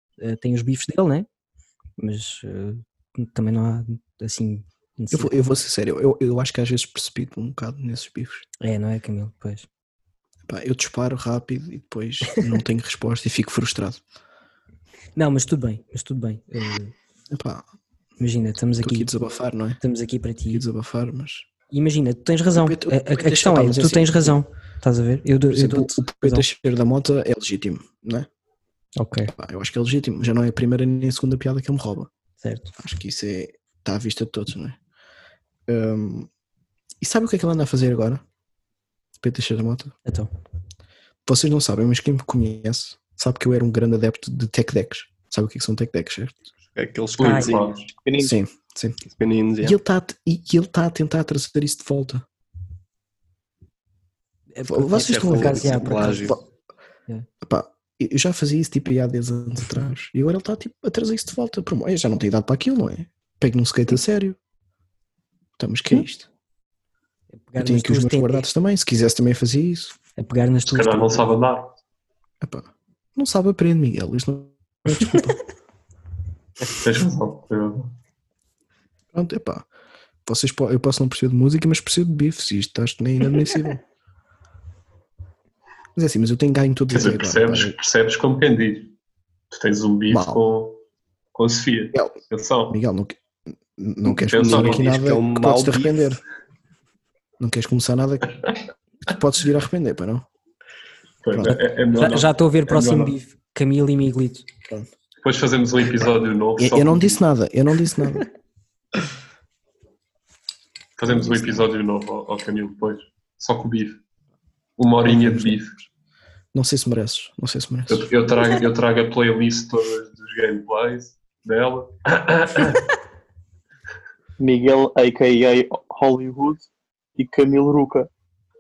eh, tem os bifes dele, né? Mas eh, também não há, assim... Eu vou, eu vou ser sério, eu, eu acho que às vezes precipido um bocado nesses bifes. É, não é, Camilo? Pois. Epá, eu disparo rápido e depois não tenho resposta e fico frustrado. Não, mas tudo bem, mas tudo bem. Eh, Epá, imagina, estamos estou aqui aqui, a desabafar, não é? Estou estamos aqui para aqui ti. a desabafar, mas. Imagina, tu tens razão. Eu- eu- A, a- a eu- questão tá, é, mas é tu assim, tens razão. Estás a ver? Eu, dou- Por é eu exemplo, dou-te o Pedro razão. Teixeira da Mota é legítimo, não é? Ok, Epá, eu acho que é legítimo. Já não é a primeira nem a segunda piada que ele me rouba. certo. Acho que isso é, está à vista de todos, não é? Hum, e sabe o que é que ele anda a fazer agora? Pedro Teixeira da Mota? Então, Vocês não sabem, mas quem me conhece sabe que eu era um grande adepto de tech decks. Sabe o que é que são tech decks, certo? É Aqueles Ui, Ai. claro. coisinhos. Pequenino. Sim, sim. Pequeninos, E é. ele está a, e- e ele tá a tentar trazer isso de volta. é porque- Vocês isso é estão a assim, ah, ver? isso plágio, é plágio. Vo- É. Epá, eu já fazia isso tipo aí há 10 anos atrás e agora ele está tipo, a trazer isso de volta. Por... Eu já não tenho idade para aquilo, não é? Pego num skate a sério. Estamos que é isto? pegar eu tenho nas aqui tuas os meus tendências- guardados também. Se quisesse também fazia isso. a pegar nas Se tuas calhar não sabe andar. Epá, não sabe aprender, Miguel. Isto não não é desculpa. Tens razão. tens razão. Pronto, epá. Vocês, po- eu posso não perceber de música, mas percebo de bifes e isto acho que nem é inadmissível. mas é assim, mas eu tenho ganho Quer todas dizer, agora. pá. percebes, percebes como quem diz. Tu tens um bife Mal. com, com a Sofia. Miguel, Atenção. Miguel, não, que- não queres Pensa começar no aqui disco, nada é um que mau podes te bife. arrepender. Não queres começar nada que que podes vir a arrepender, para não? Pois, Pronto. é- é melhor Já, não. já estou a ver o próximo não. bife. Camilo e Miguelito. Depois fazemos um episódio novo. Eu, só um eu não com- disse nada, eu não disse nada. Fazemos um episódio novo ao, ao Camilo depois. Só com o bife. Uma horinha de bife. Não sei se mereces, não sei se mereces. Eu, eu trago, eu trago a playlist todas dos gameplays dela. Miguel, a.k.a. Hollywood e Camilo Ruca.